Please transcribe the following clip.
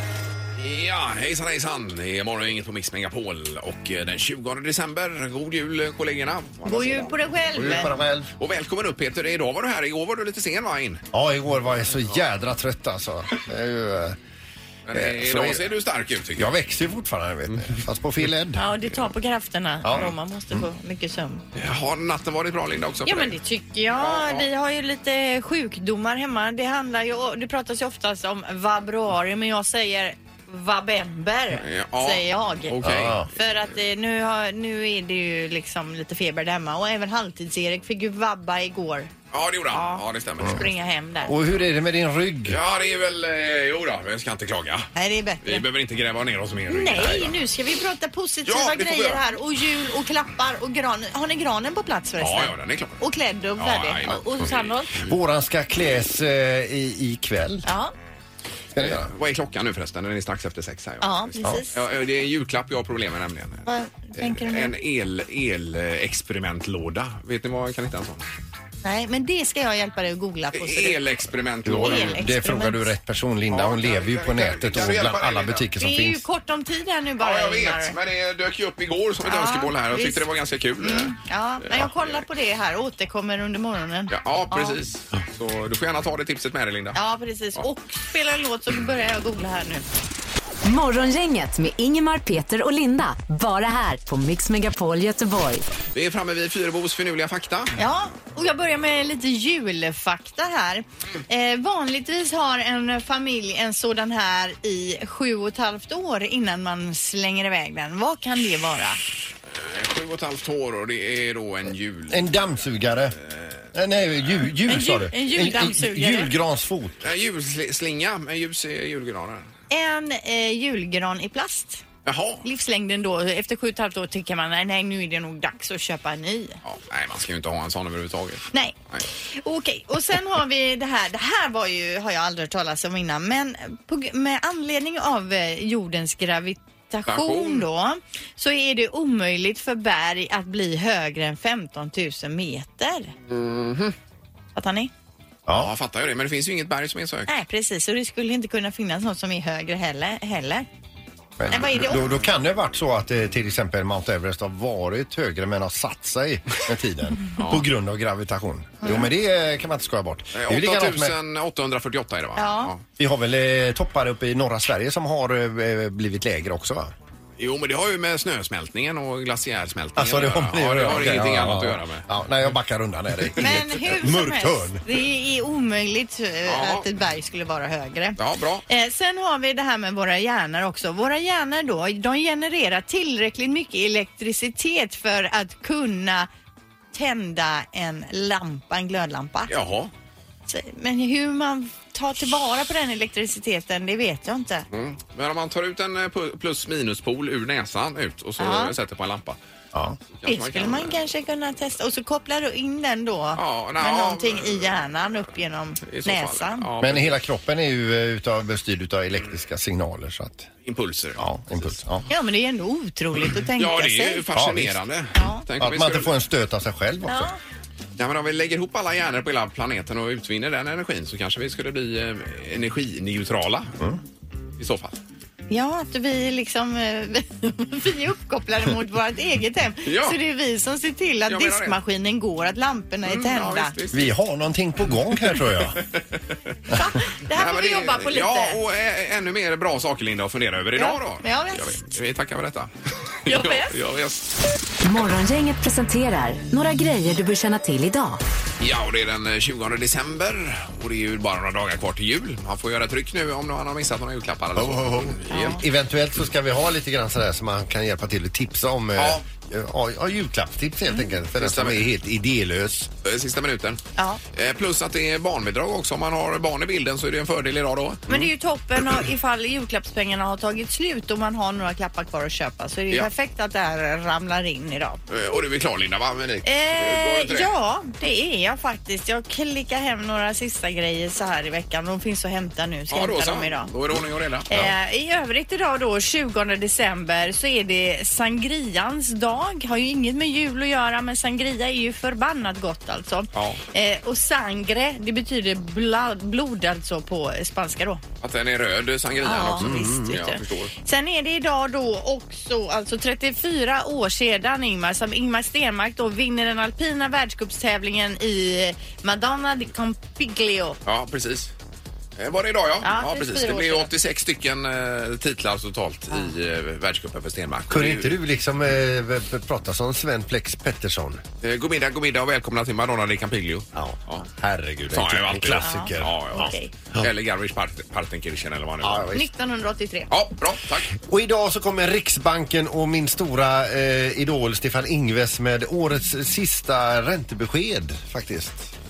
hejsan hejsan! Det är morgon, inget på Mix Megapol och eh, den 20 december. God jul eh, kollegorna! God jul på dig själv! Gå ut på dig själv. Och välkommen upp Peter, idag var du här, igår var du lite sen va in? Ja, igår var jag så jädra trött alltså. Det är ju, eh, Men eh, Eh, så är idag det. ser du stark ut tycker jag. jag växer ju fortfarande vet ni. Fast på fel eld. Ja, det tar på krafterna Ja. då man måste få mycket sömn. Har natten varit bra Linda också? Ja Mm. för men det dig? tycker jag. Vi har ju lite sjukdomar hemma. Det handlar ju, det pratas ju oftast om vabruari men jag säger vabember, Ja. säger jag. Okej. Ja. För att eh, nu, har, nu är det ju liksom lite feber där hemma och även halvtids-Erik fick ju vabba igår. Ja det gjorde han. Ja. Ja det stämmer. Springa hem där. Och hur är det med din rygg? Ja det är väl, eh, jo då, vi ska inte klaga. Nej det är Vi bättre. behöver inte gräva ner oss mer. i det här, Nej, va? nu ska vi prata positiva Ja, det får vi grejer göra. här och jul och klappar och gran. Har ni granen på plats förresten? Ja, ja den är klar. Och klädd och Ja, färdig. jajamän. och och Sandholt? Våran ska kläs eh, i, ikväll. Ja, Ska ni göra? Vad är klockan nu förresten? Den är strax efter sex här. va? ja precis. Ja, eh, det är en julklapp jag har problem med nämligen. Vad tänker du nu? En el, el experimentlåda. Vet ni vad jag kan hitta en sån? Nej, men det ska jag hjälpa dig att googla på. så det- Jo, Elexperimentlåda. El. Elexperiment. Det frågar du rätt person Linda. Hon Ja, lever ju kan- på kan- nätet kan och du hjälpa bland mig, alla Linda? butiker som Det är ju finns. kort om tid här nu bara. Ja, jag Ingmar. vet. Men det dök ju upp igår som ett Ja, önskemål här. Jag visst. Mm, tyckte det var ganska kul. Ja, men jag kollar på det här och återkommer under morgonen. Ja, ja, precis. Så du får gärna ta det tipset med dig, Linda. Ja, precis. Och spela en låt så börjar jag googla här nu. Morgongänget med Ingemar, Peter och Linda. Bara här på Mix Megapol Göteborg. Vi är framme vid Fyrebos finurliga fakta. Ja, och jag börjar med lite julfakta här. Eh, vanligtvis har en familj en sådan här i sju och ett halvt år innan man slänger iväg den. Vad kan det vara? Sju och ett halvt år och det är då en jul... En dammsugare. Eh, Nej, jul, jul En sa jul- du. en juldammsugare. julgransfot. En julslinga med ljus i julgranen. En eh, julgran i plast. Jaha. Livslängden då, efter sju och ett halvt år tycker man nej, nej nu är det nog dags att köpa en ny. Ja, nej, man ska ju inte ha en sån överhuvudtaget. Nej. Nej. Okej, och sen har vi det här. Det här var ju, har jag aldrig hört talas om innan, men på, g- med anledning av eh, jordens gravitation Station. då så är det omöjligt för berg att bli högre än 15 000 meter. Fattar ni? Ja, jag fattar ju det. Men det finns ju inget berg som är så högt. Nej, precis. Och det skulle inte kunna finnas något som är högre heller. heller. Men Nej, vad är det? Då, då kan det ha varit så att eh, till exempel Mount Everest har varit högre men har satt sig med tiden på grund av gravitation. Jo men det eh, kan man inte skoja bort. Det är ju likadant med- 8848 är det va? Ja. Vi har väl eh, toppar uppe i norra Sverige som har eh, blivit lägre också va? Jo, men det har ju med snösmältningen och glaciärsmältningen Alltså det att har göra. med ja, det har okej, ingenting ja, annat ja, att göra med. Ja, nej jag backar undan. Nej, det är Men inget, hur eh, som mörkt helst, hörn. det är omöjligt eh, Ja. att ett berg skulle vara högre. Ja, bra. Eh, sen har vi det här med våra hjärnor också. Våra hjärnor då, de genererar tillräckligt mycket elektricitet för att kunna tända en lampa, en glödlampa. Jaha. Så- Men hur man tar tillvara på den elektriciteten, det vet jag inte. Mm. Men om man tar ut en eh, pu- plus minuspol ur näsan ut och så Ja. eh, sätter på en lampa. Ja. kanske eh, Det skulle man kanske kunna testa. Och så kopplar du in den då Ja, med nej, någonting ja, i hjärnan upp genom i så fall. näsan. Ja, Men hela kroppen är ju eh, utav, styrd utav elektriska signaler så att impulser. ja, impuls. Ja. Ja, men det är ändå otroligt att tänka Ja, det är sig. ju fascinerande. Ja. Tänk om vi Att man inte skulle- får en stöt av sig själv också. Ja. Nej, men om vi lägger ihop alla hjärnor på hela planeten och utvinner den energin så kanske vi skulle bli eh, energineutrala. Mm. I så fall. Ja, att vi liksom eh, vi är uppkopplade mot vårt eget hem. Ja. Så det är vi som ser till att Jag menar det. diskmaskinen går, att lamporna är Mm, ja, tända. visst, visst. Vi har någonting på gång här tror jag. Va? det här Nej, får men vi det- jobba på lite. Ja, och ä- ännu mer bra saker Linda att fundera över idag Ja, då. ja, visst. vet. Vi tackar för detta. Ja, visst. ja, visst. Morgongänget presenterar några grejer du bör känna till idag. ja, och det är den eh, 20 december och det är ju bara några dagar kvar till jul. Man får göra tryck nu om man har missat några julklappar eller så. Oh, Ja. Eventuellt så ska vi ha lite grann sådär som man kan hjälpa till att tipsa om. eh, Ja. Mm. Ja, ja, julklappstips helt enkelt för den som är stämmer. helt idélös. Eh, Sista minuten. Ja. Eh, Plus att det är barnbidrag också. Om man har barn i bilden så är det en fördel idag då. Men det är ju toppen och ifall julklappspengarna har tagit slut och man har några klappar kvar att köpa så är det ju Ja. perfekt att det här ramlar in idag. Eh, Och du är klar Linda va? Men det- var inte Eh, det? ja, det är jag faktiskt. Jag klickar hem några sista grejer så här i veckan. De finns att hämta nu. Ska Ja, då hämta så. dem idag. Då är det ordning och reda. Eh, I övrigt idag då, 20 december, så är det sangrians dag. idag. Har ju inget med jul att göra men sangria är ju förbannat gott alltså. Ja. Eh, och sangre, det betyder blod, blod alltså på spanska då. Att den är röd, sangrian också. visst, vet mm, jag du. förstår. Sen är det idag då också, alltså 34 år sedan Ingmar, som Ingmar Stenmark då vinner den alpina världscupstävlingen i Madonna di Campiglio. Ja, precis. Eh, Var det idag ja? Ja, det är precis. fyra Det år blev sedan. 86 stycken eh, titlar totalt i eh, världscupen för Stenmark. Kunde Det är inte ju- du liksom eh, v- v- prata som Sven Plex Pettersson? Eh, God middag, god middag och välkomna till Madonna di Campiglio. Ja. Herregud, Sa han ju vilken alltid. klassiker. Ja, ja. Okej. Ja. Eller Garmisch Part- Partenkirchen eller vad det nu Ja, var. visst. 1983. Ja, bra. Tack. Och idag så kommer Riksbanken och min stora eh, idol Stefan Ingves med årets sista räntebesked faktiskt.